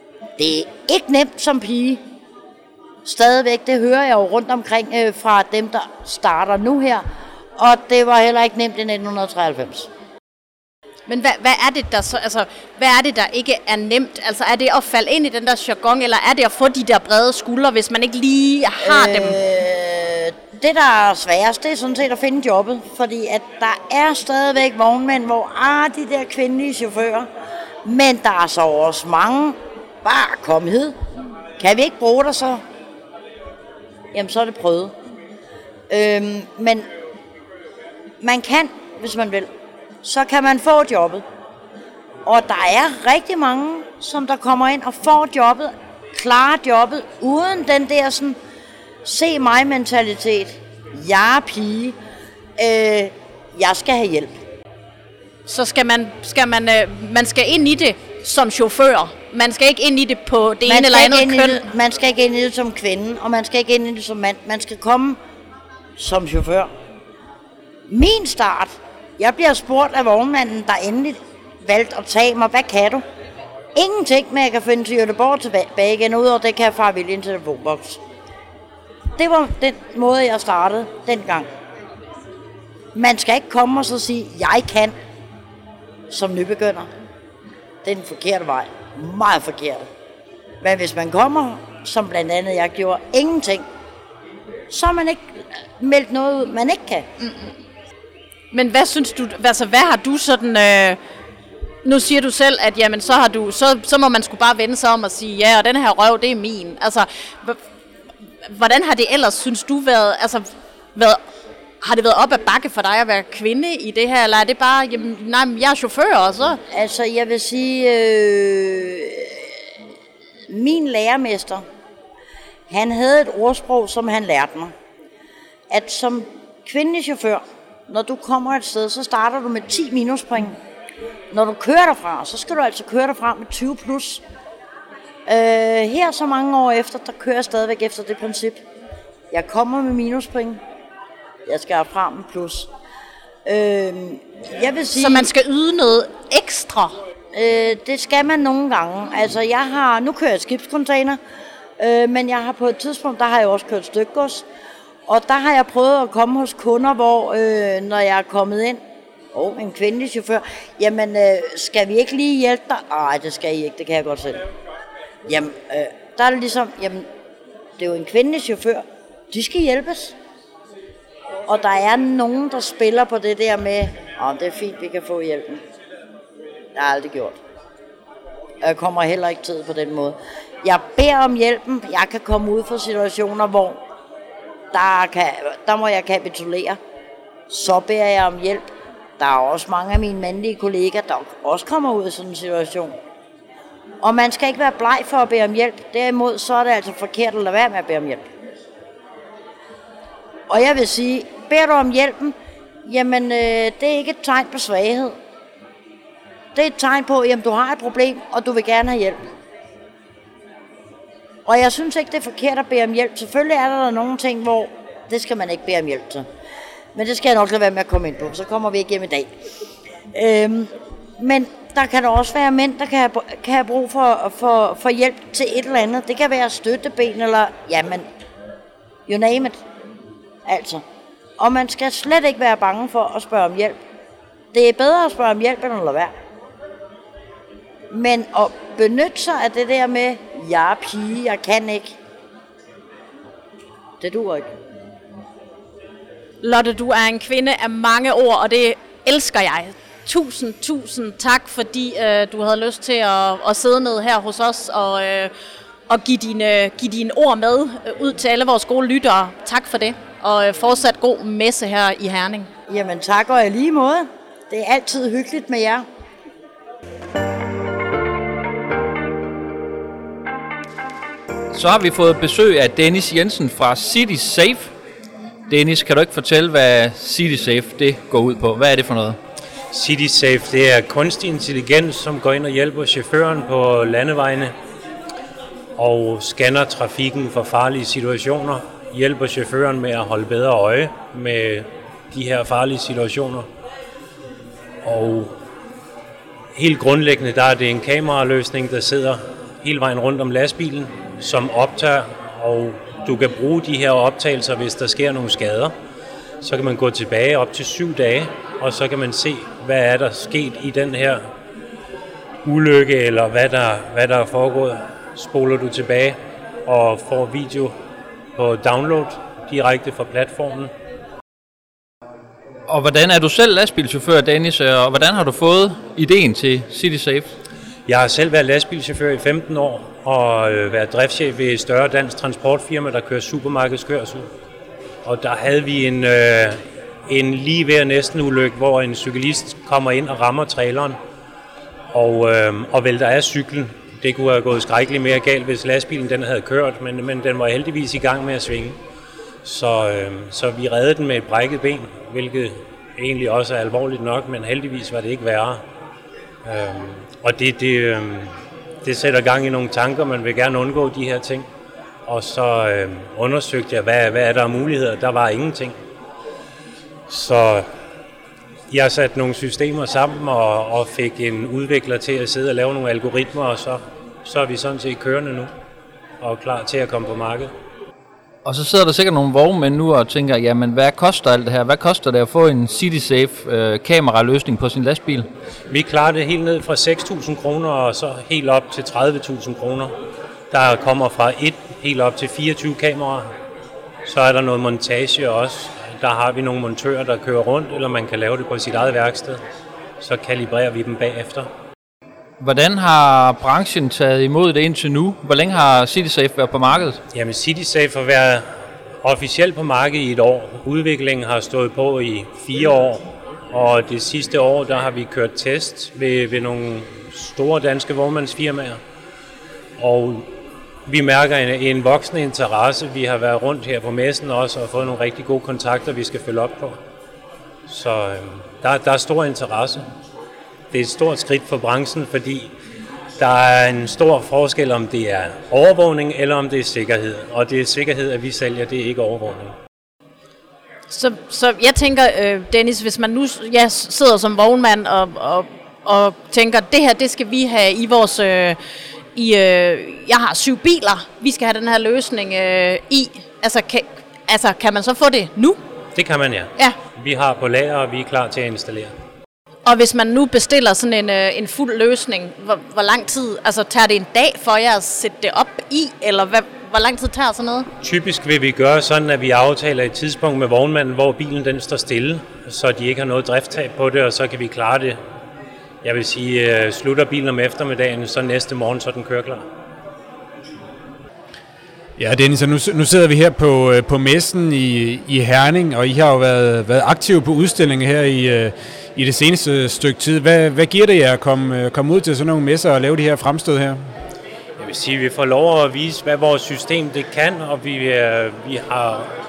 Det er ikke nemt som pige. Stadigvæk, det hører jeg jo rundt omkring øh, fra dem, der starter nu her. Og det var heller ikke nemt i 1993. Men hvad, hvad er det der så, altså, hvad er det der ikke er nemt? Altså er det at falde ind i den der jargon, eller er det at få de der brede skuldre, hvis man ikke lige har øh, dem? Det, der er sværest, det er sådan set at finde jobbet. Fordi at der er stadigvæk vognmænd, hvor ah, de der kvindelige chauffører. Men der er så også mange. Bare kom hed. Kan vi ikke bruge dig så? Jamen, så er det prøvet. Øhm, men man kan, hvis man vil så kan man få jobbet. Og der er rigtig mange, som der kommer ind og får jobbet, klarer jobbet, uden den der sådan, se mig mentalitet. Jeg er pige. Øh, jeg skal have hjælp. Så skal man, skal man, øh, man skal ind i det som chauffør. Man skal ikke ind i det på det man ene eller andet køn. Det, man skal ikke ind i det som kvinde, og man skal ikke ind i det som mand. Man skal komme som chauffør. Min start, jeg bliver spurgt af vognmanden, der endelig valgte at tage mig. Hvad kan du? Ingenting, men jeg kan finde til Jødeborg tilbage igen, udover det kan jeg fare vilje en telefonboks. Det var den måde, jeg startede dengang. Man skal ikke komme og så sige, jeg kan, som nybegynder. Det er den forkerte vej. Meget forkerte. Men hvis man kommer, som blandt andet jeg gjorde, ingenting, så har man ikke meldt noget ud, man ikke kan. Mm. Men hvad synes du, altså hvad har du sådan, øh, nu siger du selv, at jamen, så, har du, så, så må man skulle bare vende sig om og sige, ja, og den her røv, det er min. Altså, hvordan har det ellers, synes du, været, altså, været har det været op ad bakke for dig at være kvinde i det her, eller er det bare, jamen, nej, jeg er chauffør også? Altså, jeg vil sige, øh, min lærermester, han havde et ordsprog, som han lærte mig, at som kvindelig chauffør, når du kommer et sted, så starter du med 10 minuspoint. Når du kører derfra, så skal du altså køre derfra med 20 plus. Øh, her så mange år efter, der kører jeg stadigvæk efter det princip. Jeg kommer med minuspoint. Jeg skal med plus. Øh, jeg vil sige, så man skal yde noget ekstra? Øh, det skal man nogle gange. Altså, jeg har, nu kører jeg skibscontainer, øh, men jeg har på et tidspunkt, der har jeg også kørt stykgods. Og der har jeg prøvet at komme hos kunder, hvor øh, når jeg er kommet ind, og oh, en kvindelig chauffør, jamen øh, skal vi ikke lige hjælpe dig? Nej, det skal I ikke, det kan jeg godt selv. Jamen, øh, der er det ligesom, jamen, det er jo en kvindelig chauffør, de skal hjælpes. Og der er nogen, der spiller på det der med, om oh, det er fint, vi kan få hjælpen. Det har jeg aldrig gjort. Jeg kommer heller ikke tid på den måde. Jeg beder om hjælpen. Jeg kan komme ud fra situationer, hvor der, kan, der må jeg kapitulere. Så beder jeg om hjælp. Der er også mange af mine mandlige kollegaer, der også kommer ud af sådan en situation. Og man skal ikke være bleg for at bede om hjælp. Derimod så er det altså forkert at lade være med at bede om hjælp. Og jeg vil sige, beder du om hjælpen, jamen øh, det er ikke et tegn på svaghed. Det er et tegn på, at du har et problem, og du vil gerne have hjælp. Og jeg synes ikke, det er forkert at bede om hjælp. Selvfølgelig er der nogle ting, hvor det skal man ikke bede om hjælp til. Men det skal jeg nok lade være med at komme ind på, så kommer vi ikke hjem i dag. Øhm, men der kan der også være mænd, der kan have, kan have brug for, for, for hjælp til et eller andet. Det kan være støtteben, eller jamen, you name it. Altså. Og man skal slet ikke være bange for at spørge om hjælp. Det er bedre at spørge om hjælp, end at lade være. Men at benytte sig af det der med, jeg er pige, jeg kan ikke. Det duer ikke. Lotte, du er en kvinde af mange ord, og det elsker jeg. Tusind, tusind tak, fordi øh, du havde lyst til at, at sidde ned her hos os og, øh, og give, dine, give dine ord med øh, ud til alle vores gode lyttere. Tak for det, og øh, fortsat god messe her i Herning. Jamen tak og i lige måde. Det er altid hyggeligt med jer. Så har vi fået besøg af Dennis Jensen fra City Safe. Dennis, kan du ikke fortælle, hvad City Safe det går ud på? Hvad er det for noget? City Safe, det er kunstig intelligens, som går ind og hjælper chaufføren på landevejene og scanner trafikken for farlige situationer hjælper chaufføren med at holde bedre øje med de her farlige situationer. Og helt grundlæggende, der er det en kameraløsning, der sidder hele vejen rundt om lastbilen, som optager, og du kan bruge de her optagelser, hvis der sker nogle skader. Så kan man gå tilbage op til syv dage, og så kan man se, hvad er der sket i den her ulykke, eller hvad der, hvad der er foregået. Spoler du tilbage og får video på download direkte fra platformen. Og hvordan er du selv lastbilchauffør, Dennis, og hvordan har du fået ideen til City Safe? Jeg har selv været lastbilchauffør i 15 år og øh, været driftschef ved et større dansk transportfirma, der kører supermarkedskørsel. Og der havde vi en, øh, en lige ved næsten ulykke, hvor en cyklist kommer ind og rammer traileren og, øh, og vælter af cyklen. Det kunne have gået skrækkeligt mere galt, hvis lastbilen den havde kørt, men, men den var heldigvis i gang med at svinge. Så, øh, så vi reddede den med et brækket ben, hvilket egentlig også er alvorligt nok, men heldigvis var det ikke værre. Øh, og det, det, øh, det sætter gang i nogle tanker, man vil gerne undgå de her ting. Og så øh, undersøgte jeg, hvad, hvad er der af muligheder. Der var ingenting. Så jeg har sat nogle systemer sammen og, og fik en udvikler til at sidde og lave nogle algoritmer, og så, så er vi sådan set kørende nu og klar til at komme på markedet. Og så sidder der sikkert nogle vognmænd nu og tænker, jamen hvad koster alt det her? Hvad koster det at få en CitySafe øh, kameraløsning på sin lastbil? Vi klarer det helt ned fra 6.000 kroner og så helt op til 30.000 kroner. Der kommer fra et helt op til 24 kameraer. Så er der noget montage også. Der har vi nogle montører, der kører rundt, eller man kan lave det på sit eget værksted. Så kalibrerer vi dem bagefter. Hvordan har branchen taget imod det indtil nu? Hvor længe har CitySafe været på markedet? Jamen CitySafe har været officielt på markedet i et år. Udviklingen har stået på i fire år, og det sidste år der har vi kørt test ved, ved nogle store danske vognmandsfirmaer. Og vi mærker en, en voksende interesse. Vi har været rundt her på messen også og fået nogle rigtig gode kontakter, vi skal følge op på. Så øh, der, der er stor interesse. Det er et stort skridt for branchen, fordi der er en stor forskel, om det er overvågning eller om det er sikkerhed. Og det er sikkerhed, at vi sælger, det er ikke overvågning. Så, så jeg tænker, øh, Dennis, hvis man nu ja, sidder som vognmand og, og, og tænker, det her, det skal vi have i vores... Øh, i, øh, jeg har syv biler, vi skal have den her løsning øh, i. Altså kan, altså, kan man så få det nu? Det kan man, ja. Ja. Vi har på lager, og vi er klar til at installere. Og hvis man nu bestiller sådan en, øh, en fuld løsning, hvor, hvor lang tid, altså tager det en dag for jer at sætte det op i, eller hvad, hvor lang tid tager sådan noget? Typisk vil vi gøre sådan, at vi aftaler et tidspunkt med vognmanden, hvor bilen den står stille, så de ikke har noget drifttab på det, og så kan vi klare det. Jeg vil sige, øh, slutter bilen om eftermiddagen, så næste morgen, så den kører klar. Ja, Dennis, nu, nu sidder vi her på, øh, på messen i, i Herning, og I har jo været, været aktive på udstillingen her i, øh, i det seneste stykke tid. Hvad, hvad giver det jer at komme, komme ud til sådan nogle messer og lave de her fremstød her? Jeg vil sige, at vi får lov at vise, hvad vores system det kan, og vi, vi har